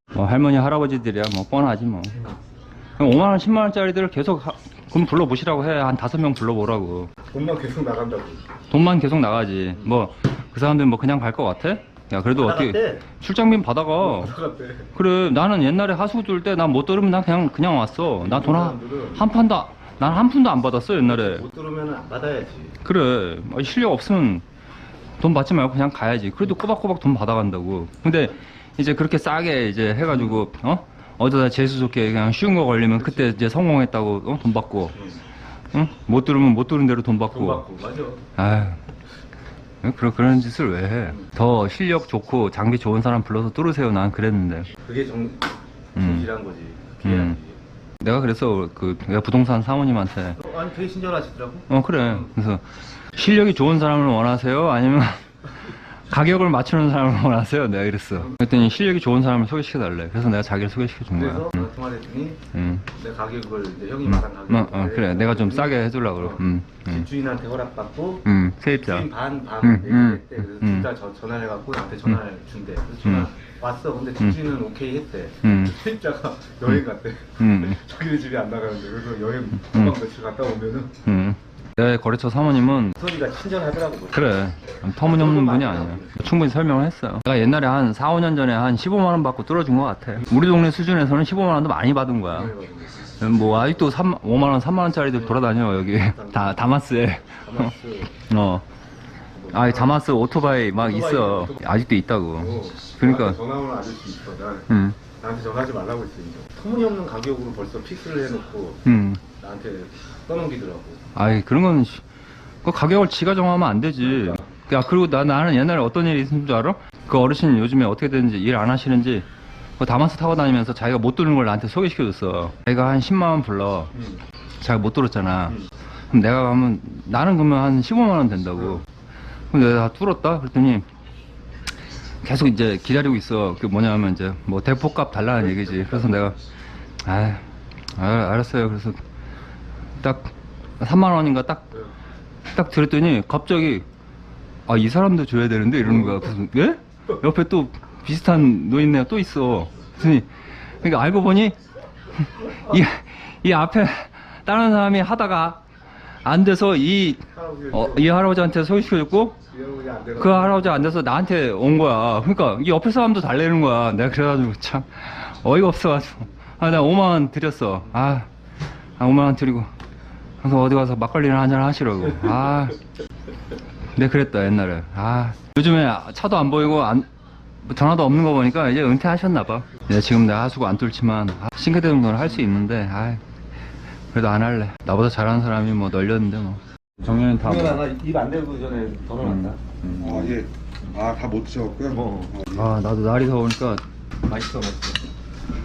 뭐 할머니 할아버지들이야 뭐 뻔하지 뭐. 그럼 5만 원, 10만 원짜리들을 계속 하, 그럼 불러보시라고 해. 한 다섯 명 불러보라고. 돈만 계속 나간다고. 돈만 계속 나가지. 뭐 그 사람들 뭐 그냥 갈 것 같아? 야 그래도 어떻게. 출장비 받아가. 그래 나는 옛날에 하수 들때난 못 들으면 난 그냥 그냥 왔어. 나돈한 사람들은 한 판도 난 한 푼도 안 받았어 옛날에. 못 들으면 안 받아야지. 그래 어, 실력 없으면 돈 받지 말고 그냥 가야지 그래도 꼬박꼬박 돈 받아간다고 근데 이제 그렇게 싸게 이제 해가지고 어 어디다 재수 좋게 그냥 쉬운 거 걸리면 그때 이제 성공했다고 어? 돈 받고 응? 못 들으면 못 들은 대로 돈 받고 돈 받고 맞아. 아유 그런 그런 짓을 왜 해? 더 실력 좋고 장비 좋은 사람 불러서 뚫으세요. 난 그랬는데. 그게 정 음. 정실한 거지. 그렇게 음. 내가 그래서 그 내가 부동산 사모님한테. 어, 아니 되게 친절하시더라고. 어 그래 그래서 실력이 좋은 사람을 원하세요 아니면 가격을 맞추는 사람을 원하세요 내가 그랬어 그랬더니 실력이 좋은 사람을 소개시켜 달래 그래서 내가 자기를 소개시켜 준 거야 그래서 응. 통화를 했더니 응. 내 가격을 이제 형이 응. 말한 가격을 어, 어, 그래 내가 좀 싸게 해주려고 응. 응. 집주인한테 허락받고 응. 세입자 주인 반 반 응, 얘기했대. 응, 그래서 응. 둘다 저 전화를 해갖고 나한테 전화를 준대. 그래서 전화 응. 왔어. 근데 집주인은 오케이 했대. 응. 세입자가 여행 갔대. 응. 자기네 집이 안 나가는데 그래서 여행 응. 금방 며칠 갔다 오면은 응. 내 거래처 사모님은 소리가 친절하더라고. 그래 터무니없는 분이 아니야. 충분히 설명을 했어요. 내가 옛날에 한 4, 5년 전에 한 15만원 받고 뚫어준 것 같아. 우리 동네 수준에서는 15만원도 많이 받은 거야. 뭐 아직도 3, 5만원 3만원짜리들 돌아다녀 여기. 다 다마스에. 다마스. 어. 아이 다마스 오토바이 막 있어. 아직도 있다고. 어, 그러니까. 전화 오는 아저씨 있어. 나, 응, 나한테 전화하지 말라고. 이제. 터무니없는 가격으로 벌써 픽스를 해놓고 응. 나한테 떠넘기더라고. 아이 그런 건 씨, 그 가격을 지가 정하면 안 되지 야 그리고 나, 나는 옛날에 어떤 일이 있었는 줄 알아? 그 어르신 요즘에 어떻게 되는지 일 안 하시는지 그 다마스 타고 다니면서 자기가 못 뚫는 걸 나한테 소개시켜줬어 자기가 한 10만원 불러 응. 자기가 못 뚫었잖아 응. 그럼 내가 가면 나는 그러면 한 15만원 된다고 그럼 내가 다 뚫었다 그랬더니 계속 이제 기다리고 있어. 그 뭐냐면 이제 뭐 대포값 달라는 얘기지. 그래서 내가 아 알았어요. 그래서 딱 3만 원인가 딱 딱 들었더니 갑자기 아 이 사람도 줘야 되는데? 이러는 거야. 그래서 예? 옆에 또 비슷한 노인네가 또 있어. 그랬더니 그러니까 알고 보니 이, 이 앞에 다른 사람이 하다가 안 돼서 이, 어, 이 할아버지한테 소개시켜줬고? 그 할아버지 안 돼서 나한테 온 거야 그러니까 이 옆에 사람도 달래는 거야 내가 그래가지고 참 어이가 없어가지고 아 나 5만 원 드렸어 아, 아 5만 원 드리고 그래서 어디 가서 막걸리를 한잔 하시라고. 아, 내 그랬다 옛날에. 아, 요즘에 차도 안 보이고 안뭐 전화도 없는 거 보니까 이제 은퇴하셨나 봐. 내가 지금 내가 하수구 안 뚫지만 아, 싱크대 정도는 할 수 있는데, 아, 그래도 안 할래. 나보다 잘하는 사람이 뭐 널렸는데 뭐. 정년은 다. 뭐. 입안 대고 전에 덜어놨다. 음. 아, 예. 아, 다 못 드셔갖고요? 어. 어, 예. 아, 나도 날이 더우니까 맛있어 맛있어.